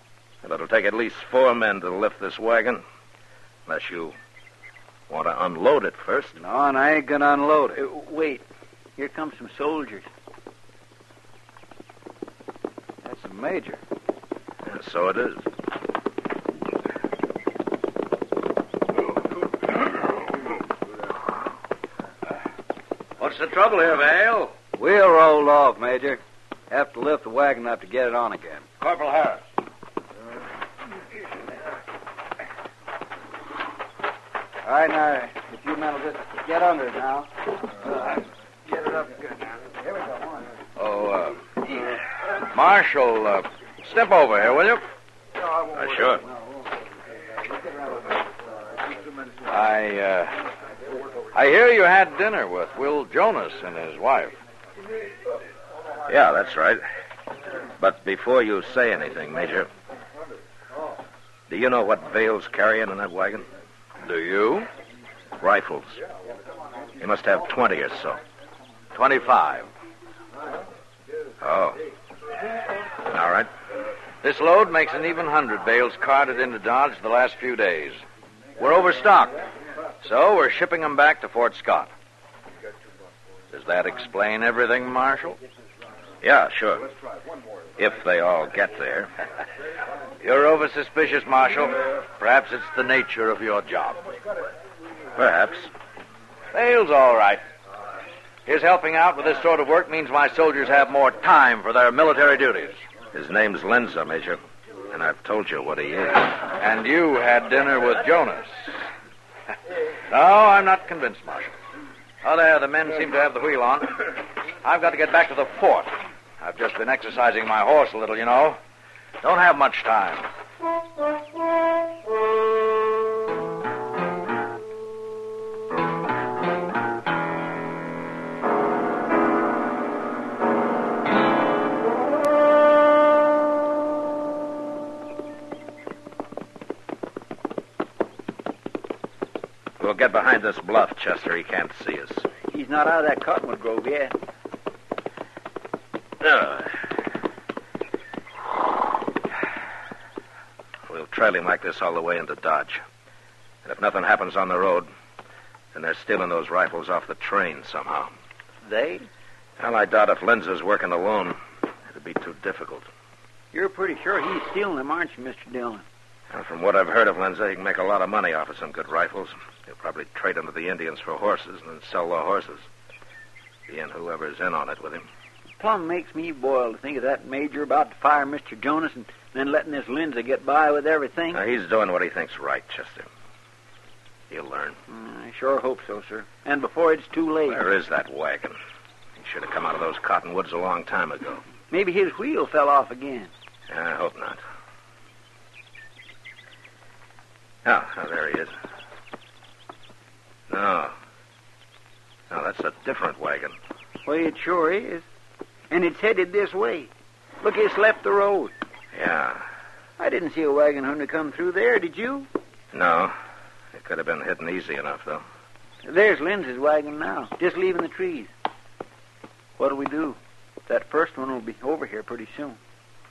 Well, it'll take at least four men to lift this wagon. Unless you want to unload it first. No, and I ain't gonna unload it. Uh, wait, here come some soldiers. That's a major. Yeah, so it is. What's the trouble here, Vale? We'll roll off, Major. Have to lift the wagon up to get it on again. Corporal Harris. All right, now, if you men will just get under it now. get it up good now. Here we go. Oh, uh, Marshal, uh, step over here, will you? Uh, sure. I, uh, I hear you had dinner with Will Jonas and his wife. Yeah, that's right. But before you say anything, Major, do you know what Vale's carrying in that wagon? Do you? Rifles. He must have 20 or so. Twenty-five. Oh. All right. This load makes an even hundred bales carted into Dodge the last few days. We're overstocked, so we're shipping them back to Fort Scott. Does that explain everything, Marshal? Yeah, sure. If they all get there. You're over suspicious, Marshal. Perhaps it's the nature of your job. Perhaps. Bale's all right. His helping out with this sort of work means my soldiers have more time for their military duties. His name's Lenza, Major. And I've told you what he is. And you had dinner with Jonas. no, I'm not convinced, Marshal. Oh, there, the men seem to have the wheel on. I've got to get back to the fort. I've just been exercising my horse a little, you know. Don't have much time. We'll get behind this bluff, Chester. He can't see us. He's not out of that cottonwood grove yet. Ugh. We'll trail him like this all the way into Dodge. And if nothing happens on the road, then they're stealing those rifles off the train somehow. They? Well, I doubt if Lenza's working alone. It'd be too difficult. You're pretty sure he's stealing them, aren't you, Mr. Dillon? Now, from what I've heard of Lenza, he can make a lot of money off of some good rifles. He'll probably trade them to the Indians for horses and then sell the horses. He and whoever's in on it with him. Plum makes me boil to think of that major about to fire Mr. Jonas and then letting this Lindsay get by with everything. Now, he's doing what he thinks right, Chester. He'll learn. Mm, I sure hope so, sir. And before it's too late. Where is that wagon? He should have come out of those cottonwoods a long time ago. Maybe his wheel fell off again. I hope not. Oh, oh, there he is. No. No, that's a different wagon. Well, it sure is. And it's headed this way. Look, it's left the road. Yeah. I didn't see a wagon hunter come through there, did you? No. It could have been hidden easy enough, though. There's Lindsay's wagon now, just leaving the trees. What'll we do? That first one will be over here pretty soon.